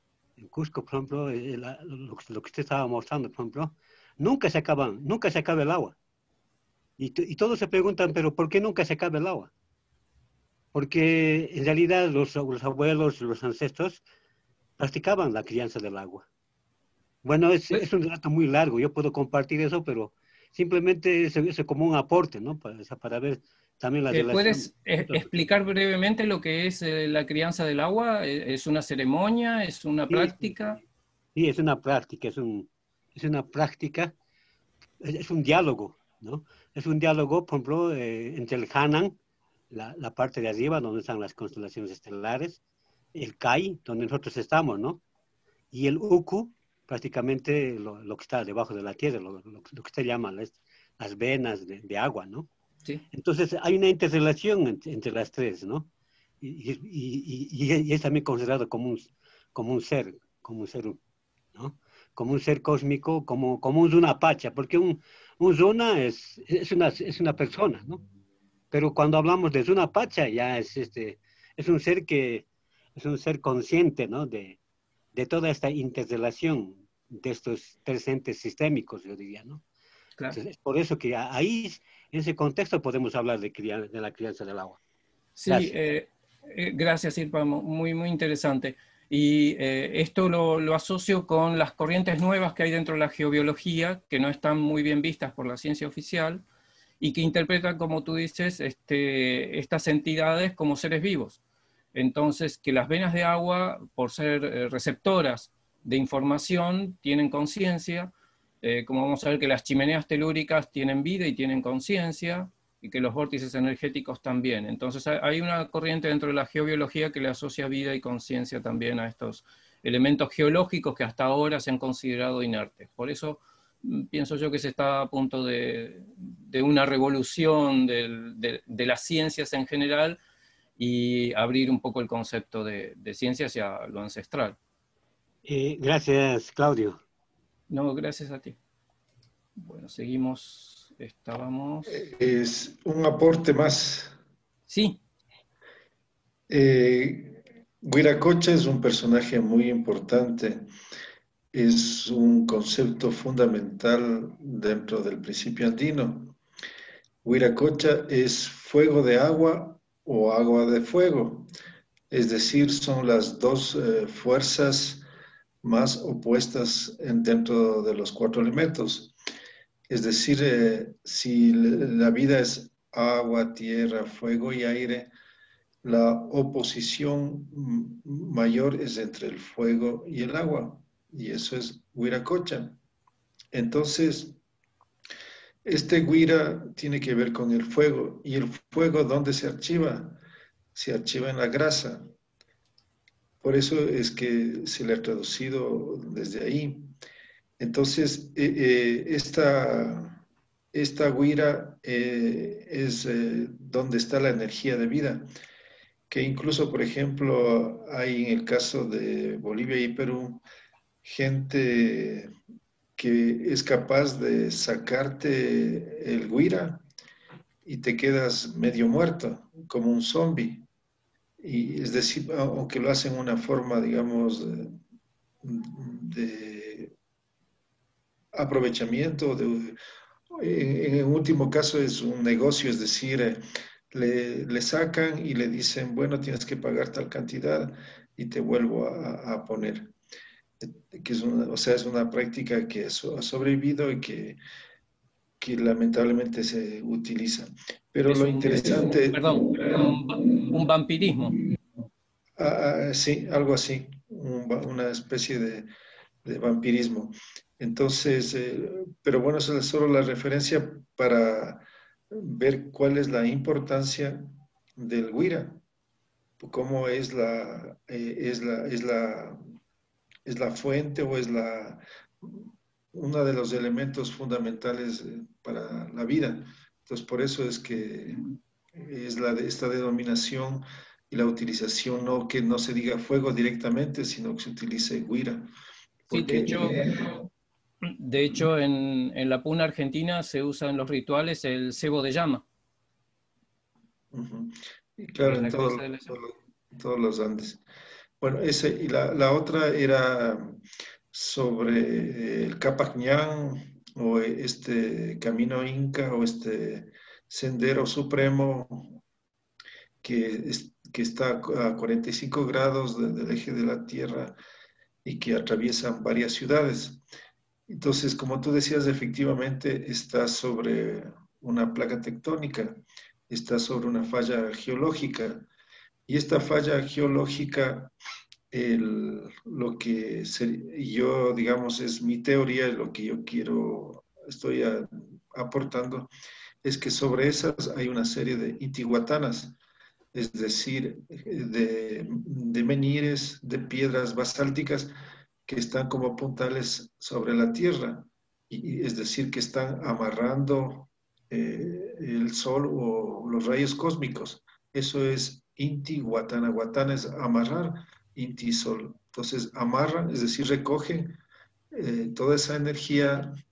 En Cusco, por ejemplo, eh, lo, lo, que usted estaba mostrando, por ejemplo, nunca se acaban, nunca se acaba el agua. Y, todos se preguntan, pero ¿por qué nunca se acaba el agua? Porque en realidad los, abuelos, los ancestros, practicaban la crianza del agua. Bueno, es, pues un relato muy largo, yo puedo compartir eso, pero simplemente es, es como un aporte, ¿no? Para, para ver también la relación. ¿Puedes e, explicar brevemente lo que es eh, la crianza del agua? ¿E, ¿Es una ceremonia? ¿Es una práctica? Sí, es una práctica, es, un, es una práctica, es un diálogo, ¿no? Es un diálogo, por ejemplo, eh, entre el Hanan, la, la, parte de arriba, donde están las constelaciones estelares, el Kai, donde nosotros estamos, ¿no? Y el Uku, prácticamente lo, lo que está debajo de la tierra, lo, lo, que se llama las, las venas de, de, agua, ¿no? Entonces hay una interrelación entre, las tres, ¿no? Y, y, y, y, es también considerado como un, como un ser, como un ser, ¿no? Como un ser cósmico, como, como un pacha, porque un, un zona es, es, una, es una persona, ¿no? Pero cuando hablamos de zona pacha, ya es, este, es un ser que es un ser consciente, ¿no? De, de toda esta interrelación de estos tres entes sistémicos, yo diría, ¿no? Claro. es por eso que ahí, en ese contexto, podemos hablar de, de la crianza del agua. Sí, gracias, eh, eh, gracias Irpa, muy, muy interesante. Y eh, esto lo, asocio con las corrientes nuevas que hay dentro de la geobiología, que no están muy bien vistas por la ciencia oficial, y que interpretan, como tú dices, este, estas entidades como seres vivos. Entonces, que las venas de agua, por ser eh, receptoras de información, tienen conciencia, eh, como vamos a ver que las chimeneas telúricas tienen vida y tienen conciencia, y que los vórtices energéticos también. Entonces hay una corriente dentro de la geobiología que le asocia vida y conciencia también a estos elementos geológicos que hasta ahora se han considerado inertes. Por eso mm, pienso yo que se está a punto de, una revolución de, las ciencias en general y abrir un poco el concepto de, ciencia hacia lo ancestral. Eh, gracias, Claudio. No, gracias a ti. Bueno, seguimos. Estábamos. Es un aporte más. Sí. Eh, Huiracocha es un personaje muy importante. Es un concepto fundamental dentro del principio andino. Huiracocha es fuego de agua o agua de fuego. Es decir, son las dos eh, fuerzas más opuestas dentro de los cuatro elementos. Es decir, eh, si la vida es agua, tierra, fuego y aire, la oposición mayor es entre el fuego y el agua, y eso es Huiracocha. Entonces, este Huira tiene que ver con el fuego, y el fuego, ¿dónde se archiva? Se archiva en la grasa. Por eso es que se le ha traducido desde ahí. Entonces, eh, eh, esta, esta guira eh, es donde está la energía de vida, que incluso, por ejemplo, hay en el caso de Bolivia y Perú, gente que es capaz de sacarte el guira y te quedas medio muerto, como un zombie. Y es decir, aunque lo hacen de una forma, digamos, de, aprovechamiento, de, en, en, último caso es un negocio, es decir, eh, le, le, sacan y le dicen, bueno, tienes que pagar tal cantidad y te vuelvo a, poner. Que es una, o sea, es una práctica que ha sobrevivido y que lamentablemente se utiliza. Pero lo interesante... Perdón, un, vampirismo. Ah, ah, sí, algo así, una especie de, de vampirismo. Entonces, eh, pero bueno, esa es solo la referencia para ver cuál es la importancia del Huira, cómo es la, eh, es la, es la, es la fuente o es la, uno de los elementos fundamentales eh, para la vida. Entonces, por eso es que es la de esta denominación y la utilización, no que no se diga fuego directamente, sino que se utilice guira. sí, de hecho, de hecho en, en, la puna argentina se usa en los rituales el cebo de llama. Y claro, en todos los Andes. Bueno, ese, y la, la otra era sobre el Capac o este camino inca o este sendero supremo que, que está a 45 grados del eje de la Tierra y que atraviesan varias ciudades. Entonces, como tú decías, efectivamente está sobre una placa tectónica, está sobre una falla geológica. Y esta falla geológica, lo que yo, digamos, es mi teoría, lo que yo quiero, estoy aportando, es que sobre esas hay una serie de intihuatanas, es decir, de, de menires, de piedras basálticas que están como puntales sobre la tierra, y, es decir, que están amarrando eh, el sol o los rayos cósmicos. Eso es Inti Guatana. Guatana es amarrar, Inti Sol. Entonces amarran, es decir, recogen eh, toda esa energía